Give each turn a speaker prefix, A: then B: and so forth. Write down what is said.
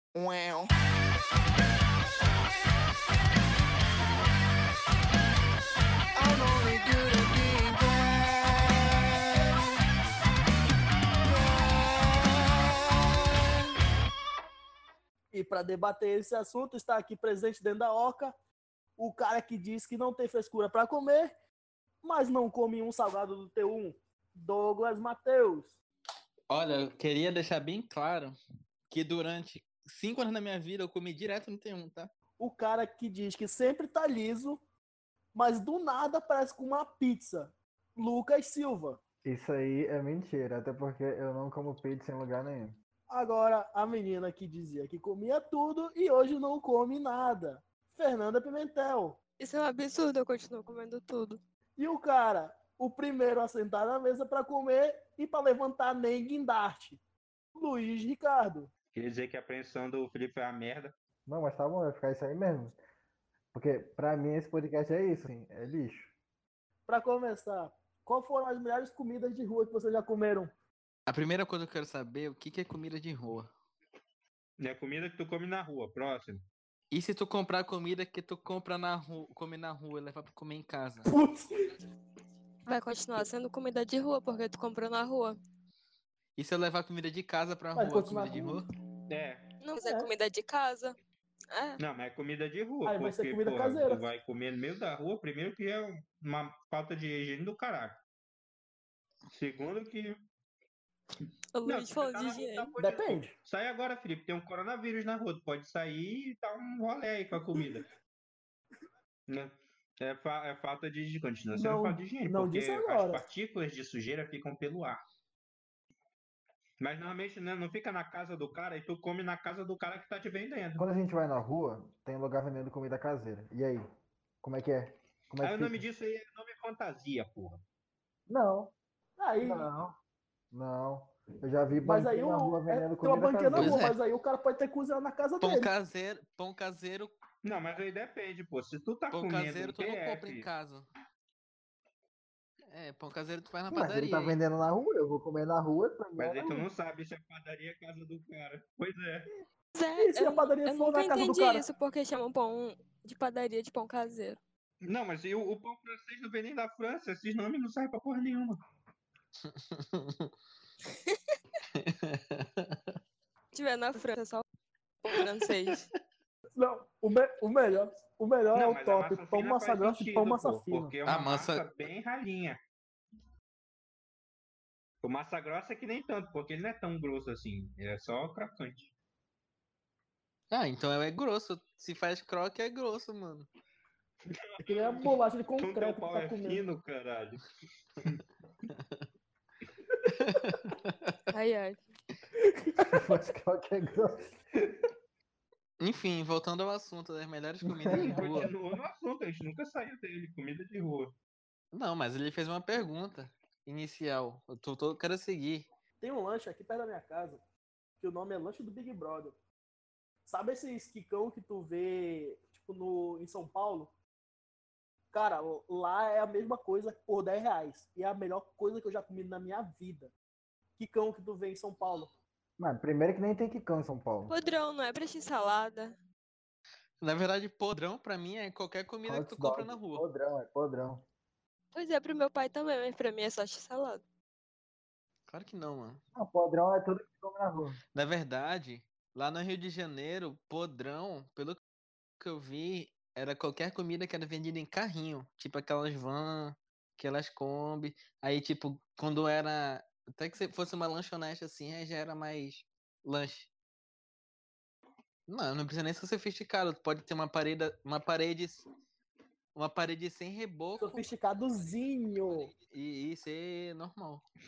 A: Uau. I'm only good at being bad.
B: E para debater esse assunto, está aqui presente dentro da Oca o cara que diz que não tem frescura para comer, mas não come um salgado do T1, Douglas Matheus.
C: Olha, eu queria deixar bem claro que durante cinco anos da minha vida eu comi direto no T1, tá?
B: O cara que diz que sempre tá liso, mas do nada parece com uma pizza, Lucas Silva.
D: Isso aí é mentira, até porque eu não como pizza em lugar nenhum.
B: Agora, a menina que dizia que comia tudo e hoje não come nada, Fernanda Pimentel.
E: Isso é um absurdo, eu continuo comendo tudo.
B: E o cara, o primeiro a sentar na mesa para comer e para levantar nem guindarte. Luiz Ricardo.
F: Queria dizer que a apreensão do Felipe foi uma merda.
D: Não, mas tá bom, vai ficar isso aí mesmo. Porque pra mim esse podcast é isso, assim, é lixo.
B: Para começar, qual foram as melhores comidas de rua que vocês já comeram?
C: A primeira coisa que eu quero saber é o que que é comida de rua.
F: É comida que tu come na rua, próximo.
C: E se tu comprar comida que tu compra na rua, come na rua, e levar pra comer em casa?
B: Putz,
E: Vai continuar sendo comida de rua, porque tu comprou na rua.
C: E se eu levar comida de casa pra
B: Mas
C: rua,
B: continuar
C: comida de rua?
F: É.
E: Não
B: É.
E: quiser comida de casa. É.
F: Não, mas é comida de rua.
B: Aí vai ser
F: porque,
B: comida
F: porra,
B: caseira.
F: Tu vai comer no meio da rua, primeiro que é uma falta de higiene do caralho. Segundo que.
E: O
F: Não,
E: Luiz
F: tu
E: falou
F: tá
E: de
F: na rua, tá
E: higiene.
F: fodido.
B: depende.
F: Sai agora, Felipe. Tem um coronavírus na rua. Tu pode sair e dar um rolê aí com a comida. Né? é, fa- é falta de higiene. Continua sendo
B: Não-
F: falta de higiene.
B: não
F: porque
B: disse agora.
F: as partículas de sujeira ficam pelo ar. Mas normalmente né, não fica na casa do cara e tu come na casa do cara que tá te vendendo.
D: Quando a gente vai na rua, tem lugar vendendo comida caseira. E aí? Como é que é? Como é
F: aí
D: que
F: o nome
D: fica?
F: disso aí é nome fantasia, porra.
D: Não,
B: Aí,
D: não, não. Eu já vi
B: mas
D: Ah, banquinho
B: aí
D: na
B: o,
D: rua
B: é,
D: vendendo
B: tem uma
D: comida
B: banquinha
D: caseira.
B: na rua,
C: Pois é.
B: mas aí o cara pode ter cozinhado na casa
E: Então,
C: Pão
B: dele.
C: caseiro, pão caseiro,
F: Não, mas aí depende, pô. Se tu tá
C: pão
F: comendo
C: caseiro
F: um
C: tu não compra em
F: PF,
C: casa. É, pão caseiro tu faz na
D: Mas ele
C: padaria.
D: tá vendendo na rua, eu vou comer na rua. pra mim é
F: mas
D: na
F: aí tu
D: rua.
F: não sabe se é padaria é casa do cara. Pois é.
E: Mas é,
B: E se a
E: eu,
B: padaria
E: eu
B: for
E: nunca
B: na casa do
E: entendi
B: cara?
E: isso, porque chamam pão de padaria de pão caseiro.
F: Não, mas e o, o pão francês não vem nem da França. Esses nomes não saem pra porra nenhuma.
E: Se tiver na França, é só pão francês.
B: Não, o, me- o melhor, o melhor
F: Não,
B: é o
F: mas a
B: top.
F: massa
B: Pão
F: fina
B: massa
F: faz
B: grossa e
F: sentido,
B: pão massa
F: pô,
B: fina.
F: Porque é uma
C: A
F: massa...
C: massa-
F: bem ralinha. O massa grossa é que nem tanto, porque ele não é tão grosso assim. Ele é só crocante.
C: Ah, então é grosso. Se faz croque é grosso, mano.
B: É que nem a bolacha de
F: Então teu
B: concreto que
F: pau
B: tá
F: é
B: comendo.
F: fino, caralho.
E: Ai, ai.
D: Mas qualquer coisa.
C: Enfim, voltando ao assunto das melhores comidas de rua.
F: Continuou no assunto, a gente nunca saiu dele. Comida de rua.
C: Não, mas ele fez uma pergunta inicial. Eu tô, tô- quero seguir.
B: Tem um lanche aqui perto da minha casa, que o nome é lanche do Big Brother. Sabe esses quicão que tu vê, tipo, no, em São Paulo? Cara, lá é a mesma coisa por 10 reais. E é a melhor coisa que eu já comi na minha vida. Quicão que tu vê em São Paulo.
D: Mano, primeiro que nem tem quicão em São Paulo.
E: Podrão, não é pra encher salada.
C: Na verdade, podrão pra mim é qualquer comida que
D: Hot
C: tu compra na
D: dog,
C: rua.
D: Podrão, é podrão.
E: Pois é, pro meu pai também, mas pra mim é só encher salada.
C: Claro que não, mano.
D: Não, podrão é tudo que come na rua.
C: Na verdade, lá no Rio de Janeiro, podrão, pelo que eu vi, era qualquer comida que era vendida em carrinho. Tipo aquelas van, aquelas Kombi. Aí, tipo, quando era. Até que se fosse uma lanchonete assim, aí já era mais lanche. Não, não precisa nem ser sofisticado. tu Pode ter uma parede. Uma parede. Uma parede sem reboco
B: Sofisticadozinho.
C: e, e ser normal.